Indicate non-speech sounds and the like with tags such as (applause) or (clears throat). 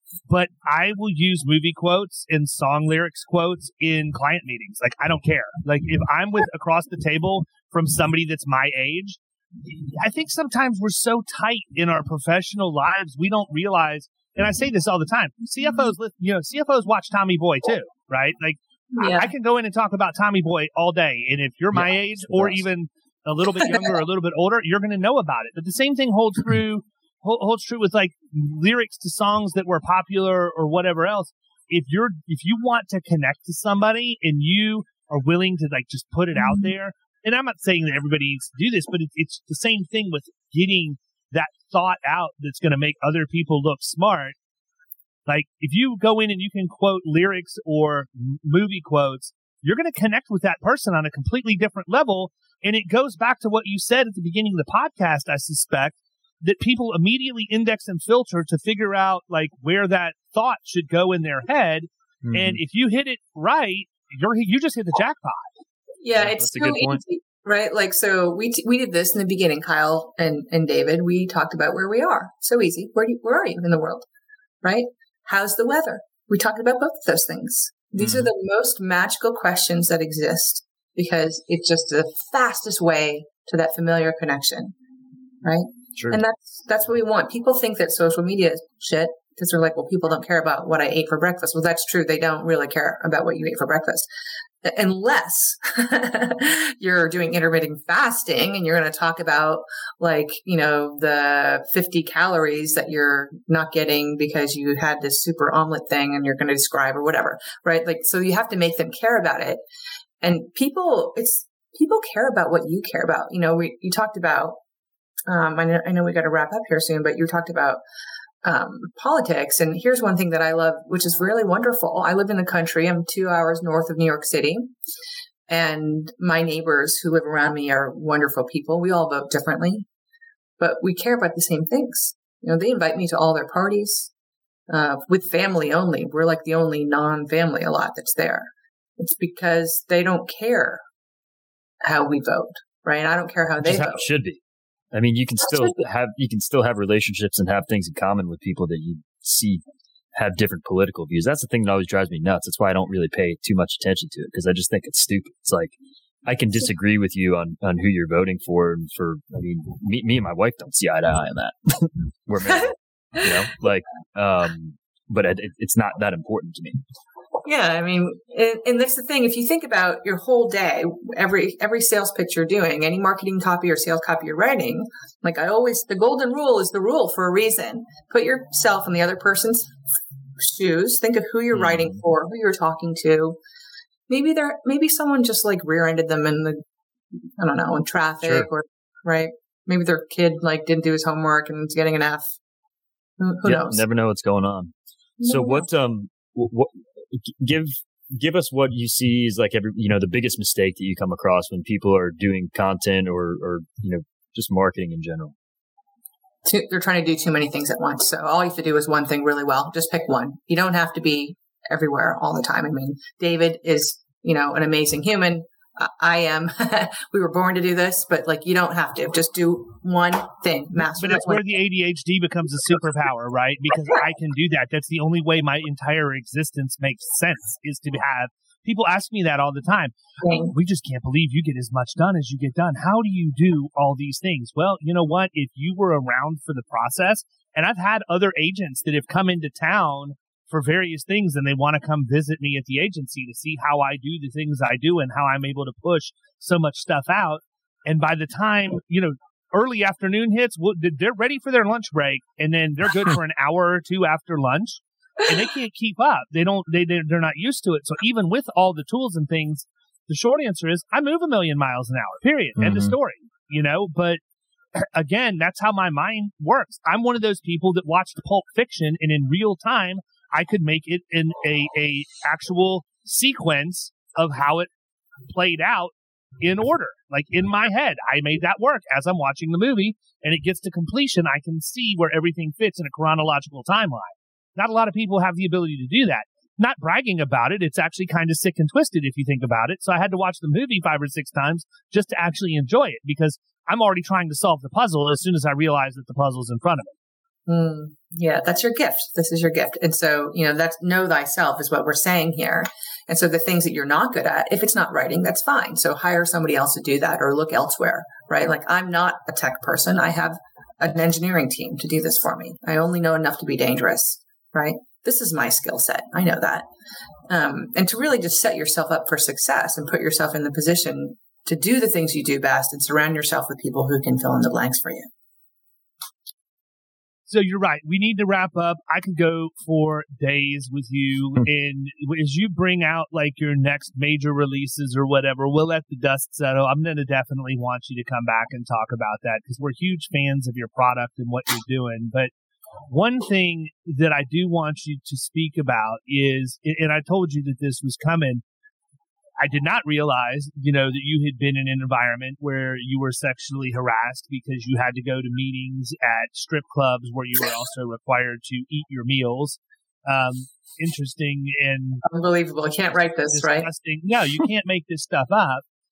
but I will use movie quotes and song lyrics quotes in client meetings. Like I don't care. Like if I'm with across the table from somebody that's my age, I think sometimes we're so tight in our professional lives we don't realize. And I say this all the time. CFOs, you know, CFOs watch Tommy Boy too, right? Like yeah. I, can go in and talk about Tommy Boy all day, and if you're my yeah, age or even a little bit younger or a little bit older, you're going to know about it. But the same thing holds true holds true with like lyrics to songs that were popular or whatever else. If you're if you want to connect to somebody and you are willing to like just put it out mm-hmm. there, and I'm not saying that everybody needs to do this, but it, it's the same thing with getting that thought out that's going to make other people look smart. Like if you go in and you can quote lyrics or movie quotes, you're going to connect with that person on a completely different level. And it goes back to what you said at the beginning of the podcast, I suspect, that people immediately index and filter to figure out like where that thought should go in their head. Mm-hmm. And if you hit it right, you're you just hit the jackpot. Yeah, it's so easy, right? Like so, we t- we did this in the beginning, Kyle and and David. We talked about where we are. So easy. Where do you, where are you in the world? Right? How's the weather? We talked about both of those things. These mm-hmm. are the most magical questions that exist because it's just the fastest way to that familiar connection, right? Sure. And that's that's what we want. People think that social media is shit because they're like, well, people don't care about what I ate for breakfast. Well, that's true. They don't really care about what you ate for breakfast. Unless (laughs) you're doing intermittent fasting and you're going to talk about like, you know, the 50 calories that you're not getting because you had this super omelet thing and you're going to describe or whatever, right? Like, so you have to make them care about it. And people, it's, people care about what you care about. You know, we, you talked about um, I know, I know we got to wrap up here soon, but you talked about um, politics. And here's one thing that I love, which is really wonderful. I live in the country. I'm two hours north of New York City. And my neighbors who live around me are wonderful people. We all vote differently, but we care about the same things. You know, they invite me to all their parties uh, with family only. We're like the only non-family a lot that's there. It's because they don't care how we vote, right? I don't care how they vote. should be. I mean, you can still have you can still have relationships and have things in common with people that you see have different political views. That's the thing that always drives me nuts. That's why I don't really pay too much attention to it because I just think it's stupid. It's like I can disagree with you on, on who you're voting for and for I mean me, me and my wife don't see eye to eye on that. (laughs) We're married, you know, (laughs) like um but it, it's not that important to me. Yeah, I mean, and, and that's the thing. If you think about your whole day, every every sales pitch you're doing, any marketing copy or sales copy you're writing, like I always, the golden rule is the rule for a reason. Put yourself in the other person's shoes. Think of who you're mm-hmm. writing for, who you're talking to. Maybe they're maybe someone just like rear-ended them in the, I don't know, in traffic sure. or right. Maybe their kid like didn't do his homework and is getting an F. Who, who yeah, knows? Never know what's going on. So what um what give give us what you see is like every you know the biggest mistake that you come across when people are doing content or or you know just marketing in general. Too, they're trying to do too many things at once. So all you have to do is one thing really well. Just pick one. You don't have to be everywhere all the time. I mean david is you know an amazing human I am. (laughs) we were born to do this, but like you don't have to. Just do one thing, master. But it's where the ADHD becomes a superpower, right? Because I can do that. That's the only way my entire existence makes sense is to have people ask me that all the time. We just can't believe you get as much done as you get done. How do you do all these things? Well, you know what? If you were around for the process, and I've had other agents that have come into town for various things and they want to come visit me at the agency to see how I do the things I do and how I'm able to push so much stuff out. And by the time, you know, early afternoon hits, they're ready for their lunch break and then they're good for an (laughs) hour or two after lunch and they can't keep up. They don't, they, they're not used to it. So even with all the tools and things, the short answer is I move a million miles an hour, period. Mm-hmm. End of story, you know, but (clears throat) again, that's how my mind works. I'm one of those people that watched Pulp Fiction and in real time, I could make it in a, a actual sequence of how it played out in order. Like in my head, I made that work as I'm watching the movie and it gets to completion. I can see where everything fits in a chronological timeline. Not a lot of people have the ability to do that. Not bragging about it. It's actually kind of sick and twisted if you think about it. So I had to watch the movie five or six times just to actually enjoy it because I'm already trying to solve the puzzle as soon as I realize that the puzzle's in front of me. Mm, yeah, that's your gift. This is your gift. And so, you know, that's know thyself is what we're saying here. And so the things that you're not good at, if it's not writing, that's fine. So hire somebody else to do that or look elsewhere, right? Like I'm not a tech person. I have an engineering team to do this for me. I only know enough to be dangerous, right? This is my skill set. I know that. Um, and to really just set yourself up for success and put yourself in the position to do the things you do best and surround yourself with people who can fill in the blanks for you. So you're right. We need to wrap up. I could go for days with you. Hmm. and as you bring out like your next major releases or whatever, we'll let the dust settle. I'm going to definitely want you to come back and talk about that because we're huge fans of your product and what you're doing. But one thing that I do want you to speak about is, and I told you that this was coming, I did not realize, you know, that you had been in an environment where you were sexually harassed because you had to go to meetings at strip clubs where you were (laughs) also required to eat your meals. Um, interesting and unbelievable. I can't write this, right? No, you (laughs) can't make this stuff up.